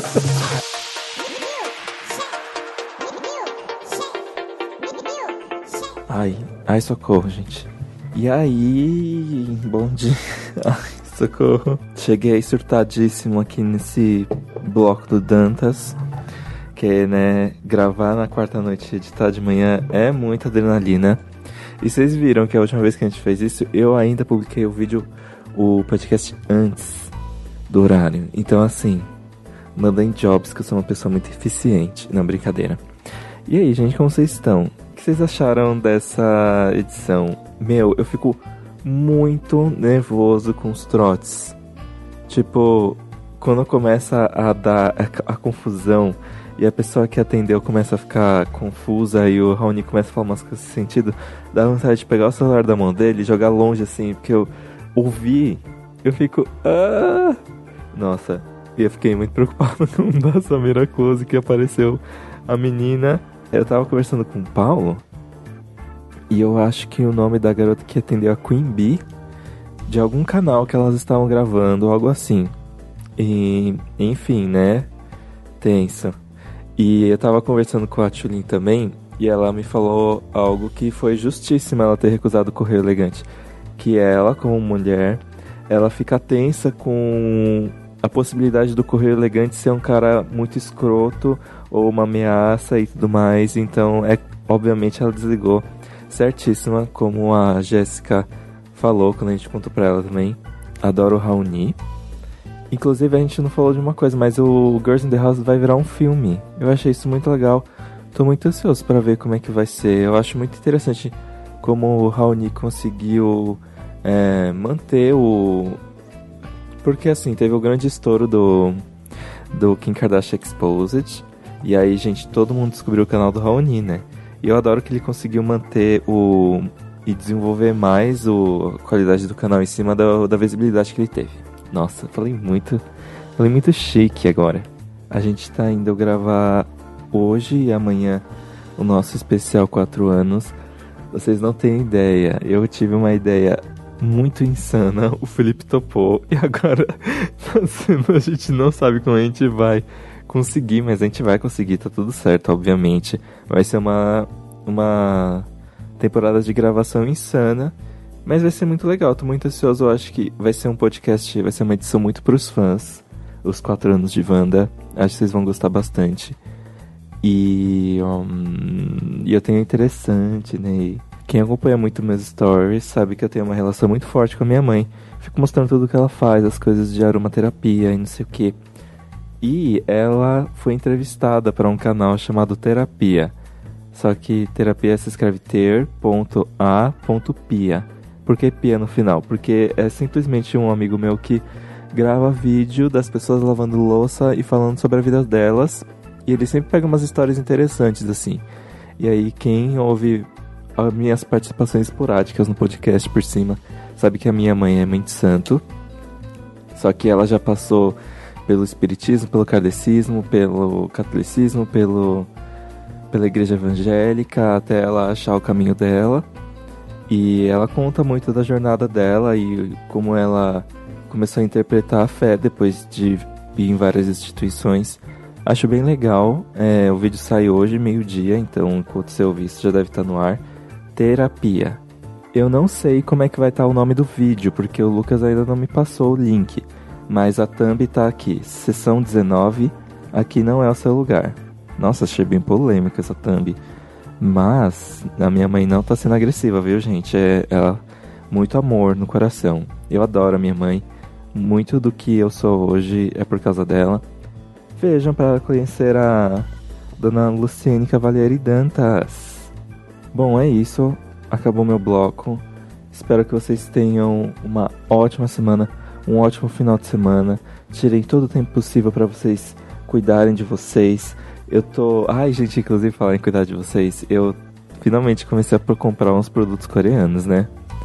Ai, ai, socorro, gente. E aí, bom dia. Ai, socorro. Cheguei surtadíssimo aqui nesse bloco do Dantas. Que, né, gravar na quarta noite e editar de manhã é muita adrenalina. E vocês viram que a última vez que a gente fez isso, eu ainda publiquei o vídeo, o podcast antes do horário. Então, assim, mandem jobs que eu sou uma pessoa muito eficiente. Não, brincadeira. E aí, gente, como vocês estão? O que vocês acharam dessa edição? Meu, eu fico muito nervoso com os trotes. Tipo, quando começa a dar a, a confusão e a pessoa que atendeu começa a ficar confusa e o Raoni começa a falar umas coisas sem sentido, dá vontade de pegar o celular da mão dele e jogar longe assim, porque eu ouvi, eu fico. "Ah!" Nossa, e eu fiquei muito preocupado com o da Samira Close que apareceu a menina. Eu tava conversando com o Paulo e eu acho que o nome da garota que atendeu a Queen Bee de algum canal que elas estavam gravando, algo assim. E, enfim, né? Tenso. E eu tava conversando com a Tulin também, e ela me falou algo que foi justíssimo ela ter recusado o Correio Elegante. Que é ela, como mulher, ela fica tensa com a possibilidade do Correio Elegante ser um cara muito escroto ou uma ameaça e tudo mais. Então, é obviamente, ela desligou certíssima, como a Jéssica falou quando a gente contou pra ela também. Adoro o Raoni. Inclusive, a gente não falou de uma coisa, mas o Girls in the House vai virar um filme. Eu achei isso muito legal. Tô muito ansioso pra ver como é que vai ser. Eu acho muito interessante como o Raoni conseguiu é, manter o. Porque assim, teve o grande estouro do, do Kim Kardashian Exposed. E aí, gente, todo mundo descobriu o canal do Raoni, né? E eu adoro que ele conseguiu manter o. e desenvolver mais o, a qualidade do canal em cima da, da visibilidade que ele teve. Nossa, falei muito. Falei muito chique agora. A gente tá indo gravar hoje e amanhã o nosso especial 4 anos. Vocês não têm ideia. Eu tive uma ideia muito insana. O Felipe topou. E agora tá sendo- a gente não sabe como a gente vai conseguir, mas a gente vai conseguir, tá tudo certo, obviamente. Vai ser uma, uma temporada de gravação insana. Mas vai ser muito legal, tô muito ansioso. Eu acho que vai ser um podcast, vai ser uma edição muito pros fãs. Os 4 anos de Wanda. Acho que vocês vão gostar bastante. E, hum, e eu tenho interessante, né? E quem acompanha muito meus stories sabe que eu tenho uma relação muito forte com a minha mãe. Fico mostrando tudo que ela faz, as coisas de aromaterapia e não sei o que. E ela foi entrevistada para um canal chamado Terapia. Só que terapia se escreve ter.a.pia. Por que pia no final? Porque é simplesmente um amigo meu que grava vídeo das pessoas lavando louça e falando sobre a vida delas. E ele sempre pega umas histórias interessantes, assim. E aí, quem ouve as minhas participações esporádicas no podcast por cima, sabe que a minha mãe é mãe de santo. Só que ela já passou pelo espiritismo, pelo kardecismo, pelo catolicismo, pelo pela igreja evangélica, até ela achar o caminho dela. E ela conta muito da jornada dela e como ela começou a interpretar a fé depois de ir em várias instituições. Acho bem legal. É, o vídeo sai hoje, meio-dia, então enquanto você ouvir isso já deve estar no ar. Terapia. Eu não sei como é que vai estar o nome do vídeo, porque o Lucas ainda não me passou o link. Mas a thumb tá aqui, sessão 19, aqui não é o seu lugar. Nossa, achei bem polêmica essa thumb. Mas a minha mãe não tá sendo agressiva, viu, gente? É, ela muito amor no coração. Eu adoro a minha mãe. Muito do que eu sou hoje é por causa dela. Vejam para conhecer a Dona Luciene Cavalieri Dantas. Bom, é isso. Acabou meu bloco. Espero que vocês tenham uma ótima semana, um ótimo final de semana. Tirem todo o tempo possível para vocês cuidarem de vocês. Eu tô. Ai, gente, inclusive falar em cuidar de vocês. Eu finalmente comecei a pro- comprar uns produtos coreanos, né?